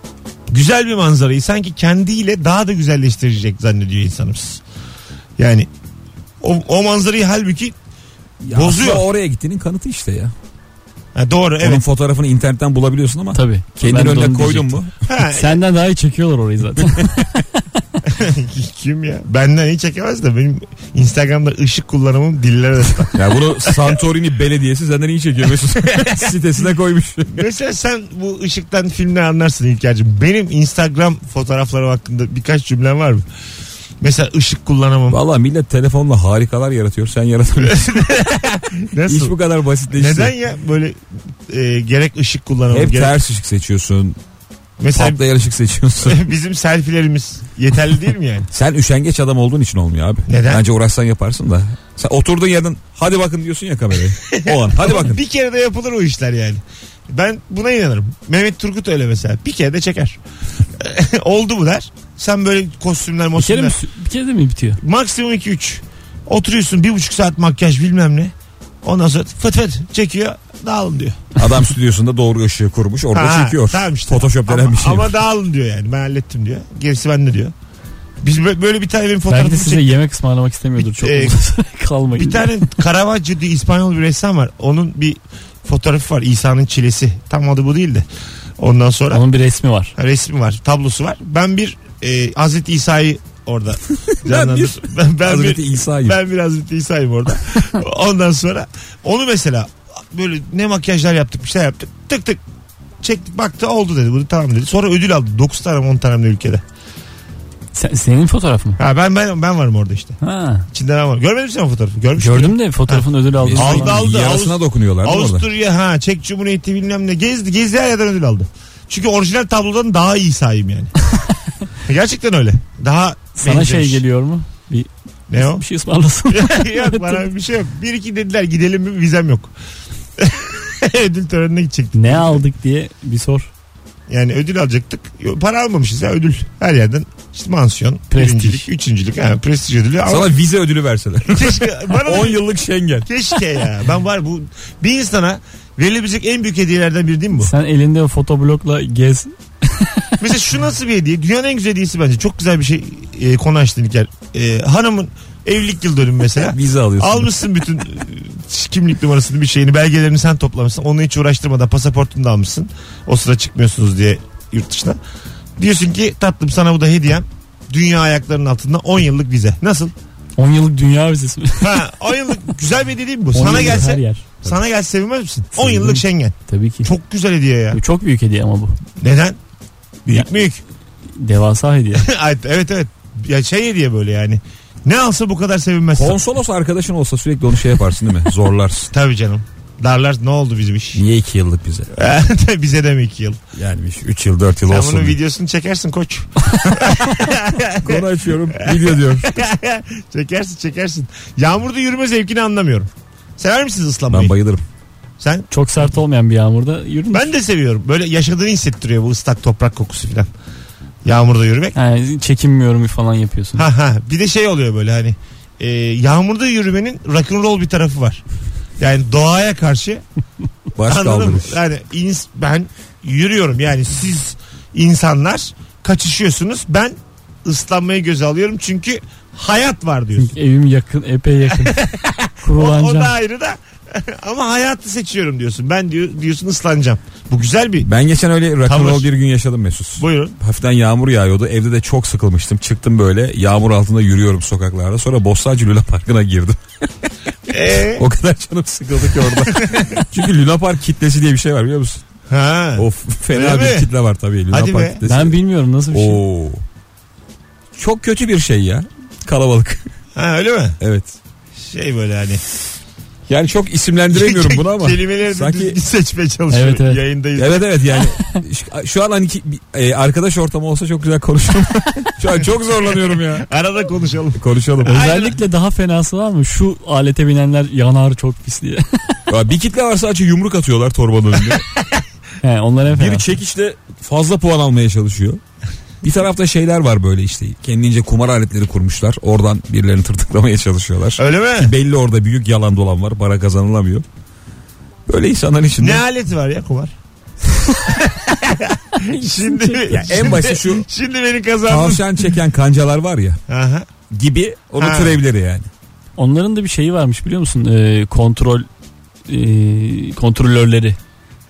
güzel bir manzarayı sanki kendiyle daha da güzelleştirecek zannediyor insanımız. Yani o, o manzarayı halbuki Ya Bozuyor. aslında oraya gittiğinin kanıtı işte ya. ha doğru Onun evet. fotoğrafını internetten bulabiliyorsun ama Tabii. kendin Ben de önüne onu koydun diyecektim. mu? Ha, Senden daha iyi çekiyorlar orayı zaten. Kim ya? Benden iyi çekemez de benim Instagram'da ışık kullanımım dillere de. Ya bunu Santorini Belediyesi senden iyi çekiyor Mesut. Sitesine koymuş. Mesela sen bu ışıktan filmden anlarsın İlker'cim. Benim Instagram fotoğraflarım hakkında birkaç cümlem var mı? Mesela ışık kullanamam. Valla millet telefonla harikalar yaratıyor. Sen yaratamıyorsun. İş Nasıl? bu kadar basitleşti. Neden ya böyle e, gerek ışık kullanamam. Hep gerek- ters ışık seçiyorsun. Mesela Patlayan ışık seçiyorsun. bizim selfilerimiz yeterli değil mi yani? Sen üşengeç adam olduğun için olmuyor abi. Neden? Bence uğraşsan yaparsın da. Sen oturduğun yerden hadi bakın diyorsun ya kameraya. O an hadi bakın. Bir kere de yapılır o işler yani. Ben buna inanırım. Mehmet Turgut öyle mesela. Bir kere de çeker. Oldu bu der. Sen böyle kostümler Bir kere, mi, mostümler. bir kere de mi bitiyor? Maksimum 2-3. Oturuyorsun bir buçuk saat makyaj bilmem ne. Ondan sonra fıt fıt çekiyor. Dağılın diyor. Adam stüdyosunda doğru ışığı kurmuş orada Ha, çekiyor. tamam işte. Photoshop denen Ama, bir şey. ama dağılın diyor yani. Ben hallettim diyor. Gerisi bende diyor. Biz bö- böyle bir tane benim Belki de fotoğrafımı size çek- yemek ısmarlamak istemiyordur. Çok Ee, uzun süre kalmayın. Bir tane Caravaggio diye İspanyol bir ressam var. Onun bir fotoğrafı var. İsa'nın çilesi. Tam adı bu değil de. Ondan sonra. Onun bir resmi var. resmi var, tablosu var. Ben bir e, Hazreti İsa'yı orada canlandır. ben, ben Hazreti bir İsa'yı. ben bir Hazreti İsa'yım orada. Ondan sonra onu mesela böyle ne makyajlar yaptık bir şey yaptık. Tık tık çektik baktı oldu dedi. Bunu tamam dedi. Sonra ödül aldı. 9 tane 10 tane mi ne ülkede. Sen- senin fotoğraf mı? Ha ben ben ben varım orada işte. Ha. İçinden ben varım. Görmedin mi sen o fotoğrafı? Görmüşsün. Gördüm de fotoğrafın ödül aldığını. Mesut'un falan. Aldı, aldı. Yarasına Avust- dokunuyorlar değil mi orada? Avusturya ha Çek Cumhuriyeti bilmem ne gezdi gezdi her yerden ödül aldı. Çünkü orijinal tablodan daha iyi sahibim yani. Gerçekten öyle. Daha Sana şey benzemiş. geliyor mu? Bir, Ne o? bir şey ısmarlasın. yok bana bir şey yok. Bir iki dediler gidelim mi vizem yok. ödül törenine gidecektik. ne aldık diye bir sor. Yani ödül alacaktık. Yok, Para almamışız ya ödül. Her yerden işte mansiyon, Prestij. birincilik, üçüncülük. Ha, prestij ödülü. Ama Sana vize ödülü verseler. keşke, bana da- 10 yıllık Schengen. keşke ya. Ben var bu bir insana verilebilecek en büyük hediyelerden biri değil mi bu? Sen elinde o fotoblokla gez. Mesela şu nasıl bir hediye? Dünyanın en güzel hediyesi bence. Çok güzel bir şey e, konu açtın İlker. E, hanımın evlilik yıl dönümü mesela. Vize alıyorsun. Almışsın bütün e, kimlik numarasını bir şeyini belgelerini sen toplamışsın. Onu hiç uğraştırmadan pasaportunu da almışsın. O sıra çıkmıyorsunuz diye yurt dışına. Diyorsun ki tatlım sana bu da hediyem. Dünya ayaklarının altında 10 yıllık vize. Nasıl? 10 yıllık dünya vizesi. Ha, 10 yıllık güzel bir hediye değil mi bu? 10 Sana yıllık Her gelse yer. sana gelse sevinmez misin? 10 Sevinirim. yıllık Schengen. Tabii ki. Çok, Çok güzel hediye ya. çok büyük hediye ama bu. Neden? Büyük Ya- büyük. Devasa hediye. Ay, evet evet. Ya şey hediye böyle yani. Ne alsa bu kadar sevinmezsin. Konsolos arkadaşın olsa sürekli onu şey yaparsın değil mi? Zorlarsın. Tabii canım. Darlar ne oldu bizim iş? Niye 2 yıllık bize? Bize de mi iki yıl? Yani 3 yıl 4 yıl Sen olsun. bunun diye. videosunu çekersin koç. Konu açıyorum. Video diyor. çekersin çekersin. Yağmurda yürüme zevkini anlamıyorum. Sever misiniz ıslanmayı? Ben bayılırım. Sen? Çok sert olmayan bir yağmurda yürüdüm. Ben de seviyorum. Böyle yaşadığını hissettiriyor bu ıslak toprak kokusu falan. Yağmurda yürümek. Yani çekinmiyorum falan yapıyorsun. Ha ha. Bir de şey oluyor böyle hani e, yağmurda yürümenin rock'n'roll bir tarafı var. Yani doğaya karşı Baş Anladın mı? kaldırır. Yani ins- ben yürüyorum yani siz insanlar kaçışıyorsunuz. Ben ıslanmayı göze alıyorum çünkü hayat var diyorsun. Evim yakın, epey yakın. O, o da Kurulanacağım. ayrı da ama hayatı seçiyorum diyorsun. Ben diyor, diyorsun ıslanacağım. Bu güzel bir Ben geçen öyle rock'n'roll Tavır. bir gün yaşadım Mesut. buyurun. Hafiften yağmur yağıyordu. Evde de çok sıkılmıştım. Çıktım böyle yağmur altında yürüyorum sokaklarda. Sonra Bostancı Luna Parkı'na girdim. Ee, O kadar canım sıkıldı ki orada. Çünkü Luna Park kitlesi diye bir şey var biliyor musun? ha. Of fena Öyle bir mi? kitle var tabii. Luna Hadi Park be. kitlesi. Ben bilmiyorum nasıl bir şey. Oo. Çok kötü bir şey ya. Kalabalık. ha öyle mi? evet. Şey böyle hani. Yani çok isimlendiremiyorum bunu ama. Kelimeleri Sanki- Sanki... seçmeye çalışıyorum. Evet, evet. Yayındayız. Evet evet yani şu, şu an hani ki- bir- e, arkadaş ortamı olsa çok güzel konuşurum. şu an çok zorlanıyorum ya. Arada konuşalım. Konuşalım. Özellikle daha fenası var mı? Şu alete binenler yanar çok pis diye. Ya bir kitle varsa sadece yumruk atıyorlar torbanın önüne. He, onlar en fena. Biri çekişte fazla puan almaya çalışıyor. Bir tarafta şeyler var böyle işte kendince kumar aletleri kurmuşlar. Oradan birilerini tırtıklamaya çalışıyorlar. Öyle mi? Belli orada büyük yalan dolan var. Para kazanılamıyor. Böyle insanların içinde. Ne aleti var ya kumar? şimdi, Ya en başı şu- Şimdi beni kazandın. Tavşan çeken kancalar var ya Aha. gibi onun Ha. türevleri yani. Onların da bir şeyi varmış biliyor musun? Ee, kontrol ee, kontrolörleri.